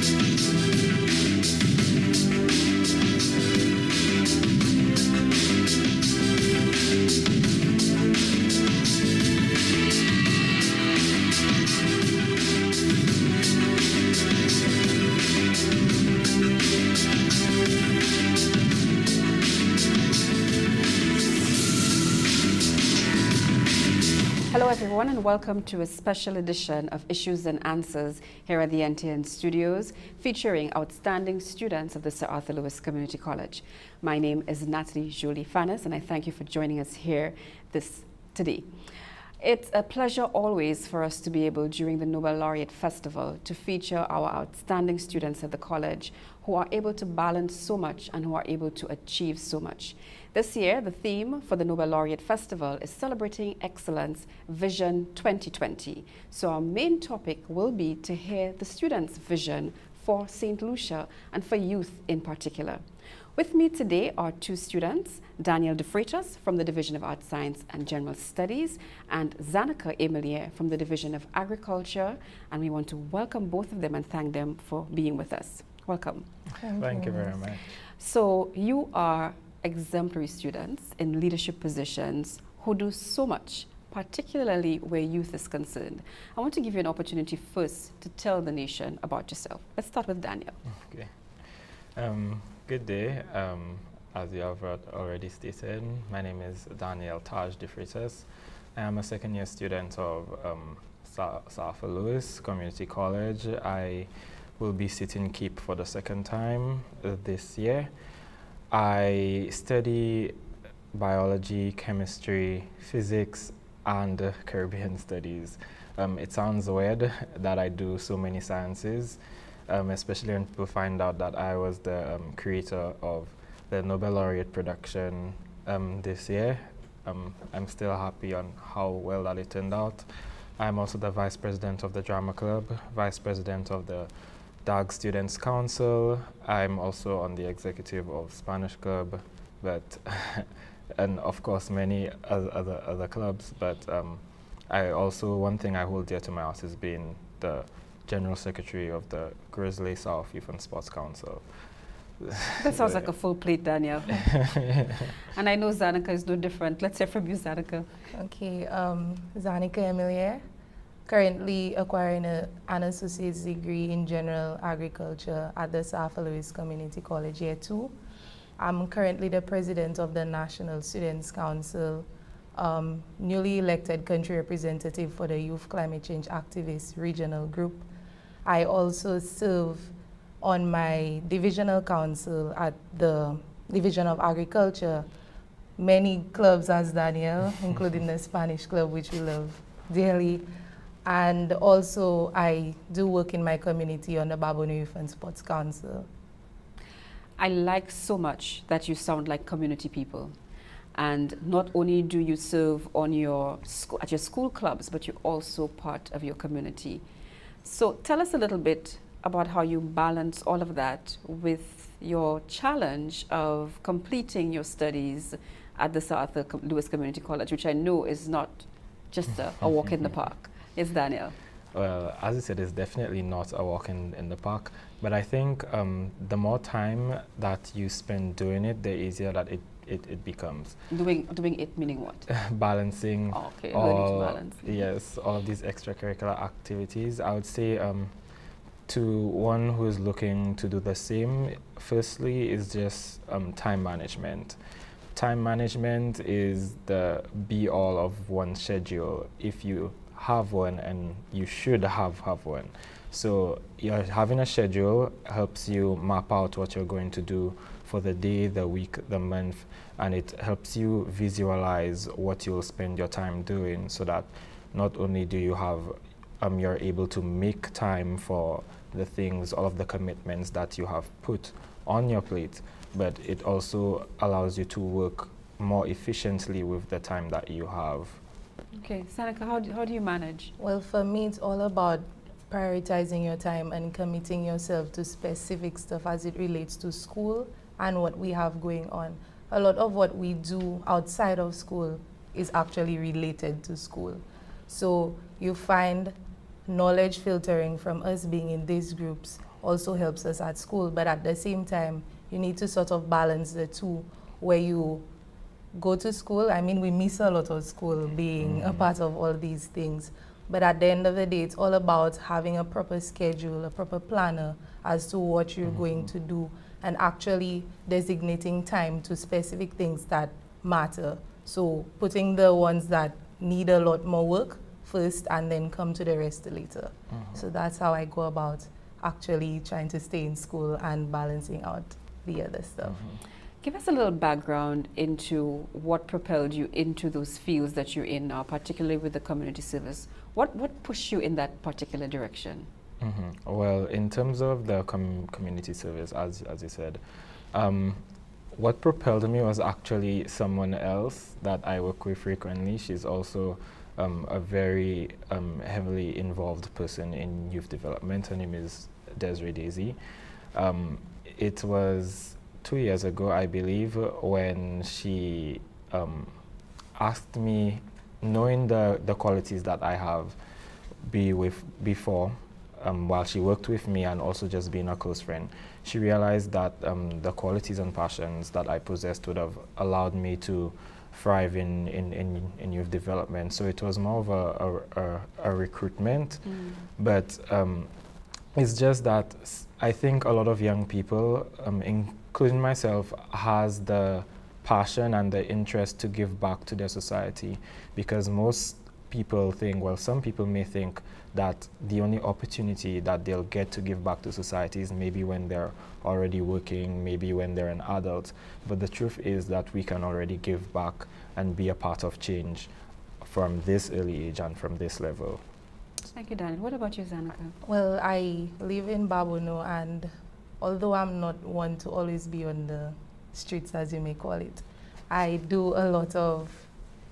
うか。Welcome to a special edition of Issues and Answers here at the NTN studios, featuring outstanding students of the Sir Arthur Lewis Community College. My name is Nathalie Jolie-Fanis, and I thank you for joining us here this today. It's a pleasure always for us to be able, during the Nobel Laureate Festival, to feature our outstanding students at the college who are able to balance so much and who are able to achieve so much. This year, the theme for the Nobel Laureate Festival is Celebrating Excellence Vision 2020. So our main topic will be to hear the students' vision for St. Lucia and for youth in particular. With me today are two students, Daniel De Freitas from the Division of Art Science and General Studies and Zanika Emilier from the Division of Agriculture. And we want to welcome both of them and thank them for being with us. Welcome. Thank, thank you very much. So you are exemplary students in leadership positions who do so much, particularly where youth is concerned. I want to give you an opportunity first to tell the nation about yourself. Let's start with Daniel. Okay. Um, good day. Um, as you have already stated, my name is Daniel Taj de. I am a second year student of um, Sir Arthur Lewis Community College. I will be sitting CAPE for the second time uh, this year. I study biology, chemistry, physics, and Caribbean studies. Um, it sounds weird that I do so many sciences, um, especially when people find out that I was the um, creator of the Nobel laureate production um, this year. Um, I'm still happy on how well that it turned out. I'm also the vice president of the drama club, vice president of the DAG Students Council. I'm also on the executive of Spanish Club, but and of course many other other, other clubs. But um, I also one thing I hold dear to my heart is being the general secretary of the Gros Islet South Youth and Sports Council. That sounds like a full plate, Daniel. and I know Zanika is no different. Let's hear from you, Zanika. Okay, um, Zanika Emilier currently acquiring a, an associate's degree in general agriculture at the Sir Arthur Lewis Community College Year 2. I'm currently the president of the National Students Council, um, newly elected country representative for the Youth Climate Change Activists Regional Group. I also serve on my divisional council at the Division of Agriculture. Many clubs as Daniel, including the Spanish club, which we love dearly. And also, I do work in my community on the Babonneau Youth and Sports Council. I like so much that you sound like community people. And not only do you serve on your at your school clubs, but you're also part of your community. So tell us a little bit about how you balance all of that with your challenge of completing your studies at the Sir Arthur Lewis Community College, which I know is not just a, a walk in the park. Yes, Daniel. Well, as you said, it's definitely not a walk in, in the park. But I think um, the more time that you spend doing it, the easier that it, it, it becomes. Doing doing it meaning what? Balancing. Oh, okay, all, balance. Yes, all of these extracurricular activities. I would say um, to one who is looking to do the same, firstly, is just um, time management time management is the be all of one's schedule. If you have one and you should have have one. So you're having a schedule helps you map out what you're going to do for the day, the week, the month, and it helps you visualize what you'll spend your time doing so that not only do you have, um, you're able to make time for the things, all of the commitments that you have put on your plate, but it also allows you to work more efficiently with the time that you have. Okay, Zanika, how do, how do you manage? Well, for me, it's all about prioritizing your time and committing yourself to specific stuff as it relates to school and what we have going on. A lot of what we do outside of school is actually related to school. So you find knowledge filtering from us being in these groups also helps us at school. But at the same time, you need to sort of balance the two where you go to school. I mean, we miss a lot of school being mm a part of all these things. But at the end of the day, it's all about having a proper schedule, a proper planner as to what you're mm going to do and actually designating time to specific things that matter. So putting the ones that need a lot more work first and then come to the rest later. Mm -hmm. So that's how I go about actually trying to stay in school and balancing out the other stuff. Mm -hmm. Give us a little background into what propelled you into those fields that you're in now, particularly with the community service. What, what pushed you in that particular direction? Mm -hmm. Well, in terms of the com community service, as, as you said, um, what propelled me was actually someone else that I work with frequently. She's also um, a very um, heavily involved person in youth development. Her name is Desiree Daisy. Um, it was two years ago, I believe, when she um, asked me, knowing the, the qualities that I have be with before, um, while she worked with me and also just being a close friend, she realized that um, the qualities and passions that I possessed would have allowed me to thrive in, in, in, in, youth development. So it was more of a, a, a, a recruitment. Mm. But um, it's just that I think a lot of young people, um, including myself, has the passion and the interest to give back to their society because most people think, well, some people may think that the only opportunity that they'll get to give back to society is maybe when they're already working, maybe when they're an adult. But the truth is that we can already give back and be a part of change from this early age and from this level. Thank you, Daniel. What about you, Zanika? Well, I live in Babonneau, and although I'm not one to always be on the streets, as you may call it, I do a lot of